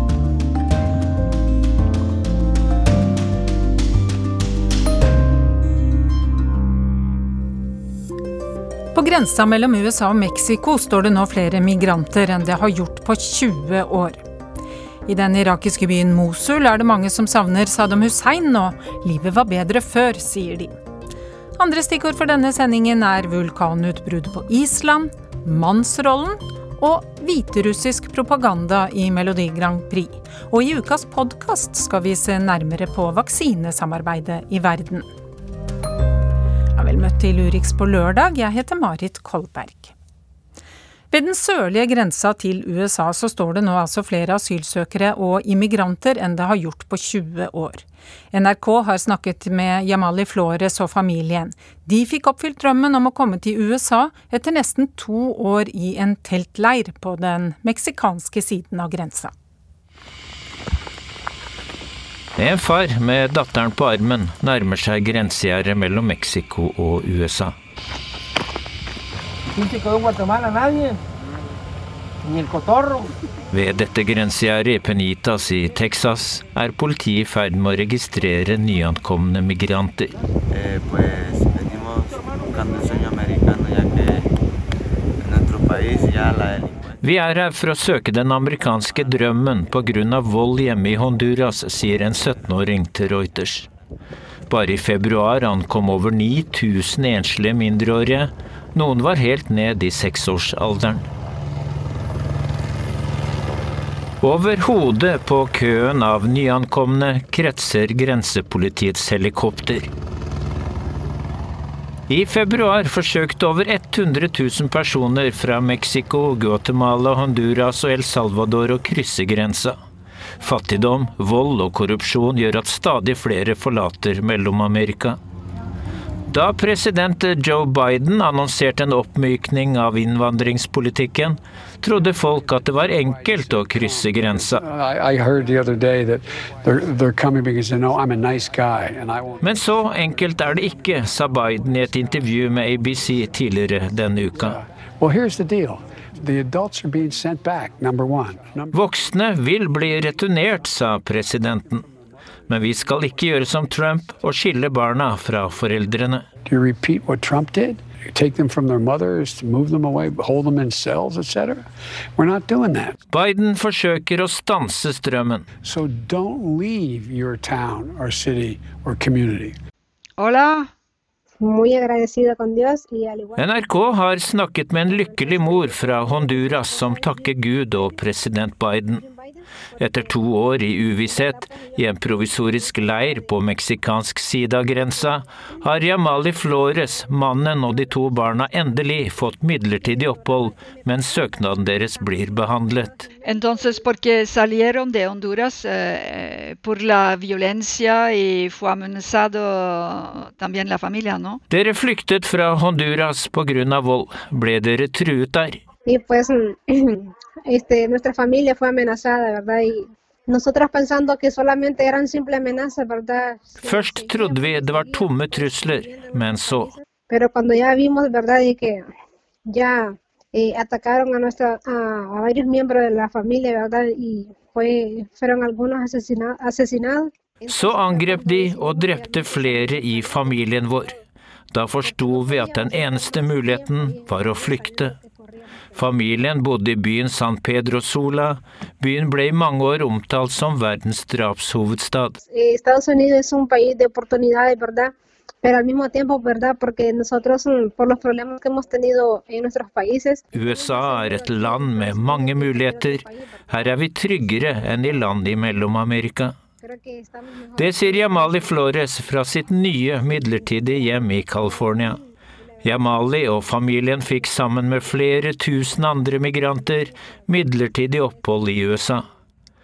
På grensa mellom USA og Mexico står det nå flere migranter enn det har gjort på 20 år. I den irakiske byen Mosul er det mange som savner Saddam Hussein nå. Livet var bedre før, sier de. Andre stikkord for denne sendingen er vulkanutbrudd på Island, mannsrollen og hviterussisk propaganda i Melodi Grand Prix. Og i ukas podkast skal vi se nærmere på vaksinesamarbeidet i verden. Ja, vel møtt til Urix på lørdag, jeg heter Marit Kolberg. Ved den sørlige grensa til USA så står det nå altså flere asylsøkere og immigranter enn det har gjort på 20 år. NRK har snakket med Jamali Flores og familien. De fikk oppfylt drømmen om å komme til USA etter nesten to år i en teltleir på den meksikanske siden av grensa. En far med datteren på armen nærmer seg grensegjerdet mellom Mexico og USA. Ved dette grensegjerdet i Penitas i Texas er politiet i ferd med å registrere nyankomne migranter. Eh, pues que en Vi er her for å søke den amerikanske drømmen pga. vold hjemme i Honduras, sier en 17-åring til Reuters. Bare i februar ankom over 9000 enslige mindreårige. Noen var helt ned i seksårsalderen. Over hodet på køen av nyankomne kretser grensepolitiets helikopter. I februar forsøkte over 100 000 personer fra Mexico, Guatemala, Honduras og El Salvador å krysse grensa. Fattigdom, vold og korrupsjon gjør at stadig flere forlater Mellom-Amerika. Da president Joe Biden annonserte en oppmykning av innvandringspolitikken, trodde folk at det var enkelt å krysse grensa. Men så enkelt er det ikke, sa Biden i et intervju med ABC tidligere denne uka. Voksne vil bli returnert, sa presidenten. Men vi skal ikke gjøre som Trump og skille barna fra foreldrene. do you repeat what Trump did? You take them from their mothers, away, hold them in cells, etc. We're not doing that. Biden forsøker å stanse strømmen. So don't leave your town or city or community. Hola, muy agradecida con Dios y al igual NRK har snakket med en lykkelig mor fra Honduras som takker Gud og president Biden. Etter to år i uvisshet i en provisorisk leir på meksikansk side av grensa, har Jamali Flores, mannen og de to barna endelig fått midlertidig opphold, mens søknaden deres blir behandlet. entonces porque salieron de Honduras eh, por la violencia y fue amenazado también la familia, ¿no? Dere flyktet fra Honduras pga. vold. Ble dere truet der? Y pues este nuestra familia fue amenazada, ¿verdad? Y nosotros pensando que solamente eran simple amenazas, ¿verdad? Først trodde vi det var tomme trusler, men så Pero cuando ya vimos, ¿verdad? Y que ya eh, atacaron a nuestra a, a varios miembros de la familia, ¿verdad? Y fue fueron algunos asesina- asesinados. Så angrep de og drepte flere i familien vår. Da forsto vi at den eneste muligheten var å flykte. Familien bodde i byen San Pedro Sola. Byen ble i mange år omtalt som verdens drapshovedstad. Eh, Estados Unidos es un país de oportunidades. Pero al mismo tiempo, ¿verdad? Porque nosotros, mm, por los problemas que hemos tenido en nuestros países, USA er et land med mange muligheter. Her er vi tryggere enn i land i Mellom-Amerika. Det sier Jamali Flores fra sitt nye midlertidige hjem i California. Jamali og familien fikk sammen med flere tusen andre migranter midlertidig opphold i USA.